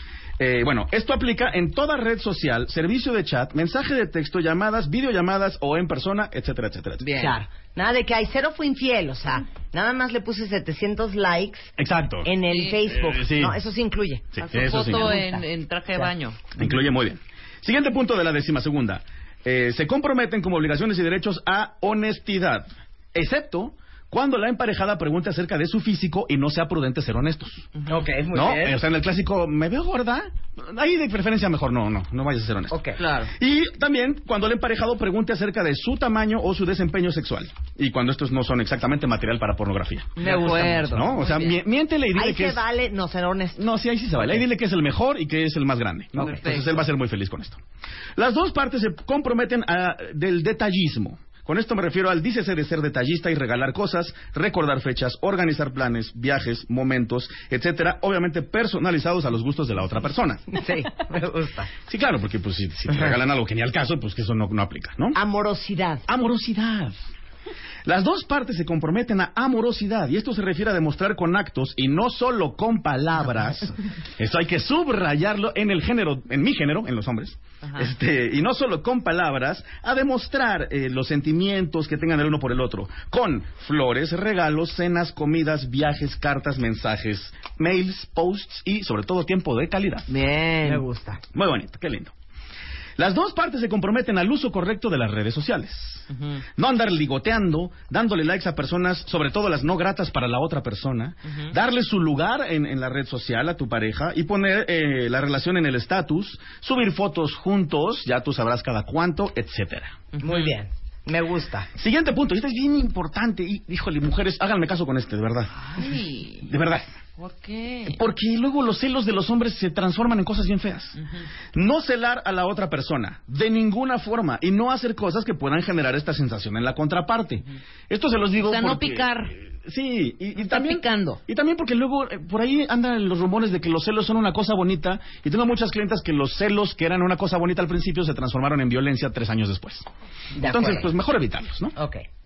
Eh, bueno, esto aplica en toda red social, servicio de chat, mensaje de texto, llamadas, videollamadas o en persona, etcétera, etcétera. etcétera. Bien. Claro. Nada de que ay, cero fue infiel, o sea, nada más le puse 700 likes Exacto. en el Sí. Facebook. Eh, sí. No, eso sí incluye. Sí, A su eso sí. foto me en, gusta. en traje de Claro. baño. Incluye muy bien. Siguiente punto de la décima segunda. Eh, se comprometen como obligaciones y derechos a honestidad, excepto cuando la emparejada pregunte acerca de su físico y no sea prudente ser honestos. Ok, muy ¿No? bien. O sea, en el clásico, ¿me veo gorda? Ahí de preferencia mejor no, no, no vayas a ser honesto. Ok. Claro. Y también cuando el emparejado pregunte acerca de su tamaño o su desempeño sexual. Y cuando estos no son exactamente material para pornografía. Me acuerdo. ¿No? O sea, Muy bien. mi- miéntele y dile Ahí que se es... vale no ser honesto. No, sí, ahí sí se vale. Ahí dile que es el mejor y que es el más grande. ¿no? Ok. Entonces él va a ser muy feliz con esto. Las dos partes se comprometen a, del detallismo. Con esto me refiero al dícese de ser detallista y regalar cosas, recordar fechas, organizar planes, viajes, momentos, etcétera, obviamente personalizados a los gustos de la otra persona. Sí, me gusta. Sí, claro, porque pues si, si te regalan algo que ni al caso, pues que eso no, no aplica, ¿no? Amorosidad. Amorosidad. Las dos partes se comprometen a amorosidad y esto se refiere a demostrar con actos y no solo con palabras. Eso hay que subrayarlo en el género, en mi género, en los hombres. Ajá. Este, y no solo con palabras, a demostrar eh, los sentimientos que tengan el uno por el otro. Con flores, regalos, cenas, comidas, viajes, cartas, mensajes, mails, posts y sobre todo tiempo de calidad. Bien. Me gusta. Muy bonito, qué lindo. Las dos partes se comprometen al uso correcto de las redes sociales. Ujú. No andar ligoteando, dándole likes a personas, sobre todo las no gratas para la otra persona. Darle su lugar en, en la red social a tu pareja y poner eh, la relación en el estatus. Subir fotos juntos, ya tú sabrás cada cuánto, etcétera. Muy bien. Me gusta. Siguiente punto, y este es bien importante. Y, híjole, mujeres, háganme caso con este, de verdad. Ay, De verdad. ¿por qué? Porque luego los celos de los hombres se transforman en cosas bien feas. No celar a la otra persona, de ninguna forma, y no hacer cosas que puedan generar esta sensación en la contraparte. Esto se los digo O sea, no porque- picar. Sí, y- y, también... picando. Y también porque luego eh, por ahí andan los rumores de que los celos son una cosa bonita, y tengo muchas clientas que los celos que eran una cosa bonita al principio se transformaron en violencia tres años después. De Entonces, acuerdo. pues mejor evitarlos, ¿no? Ok.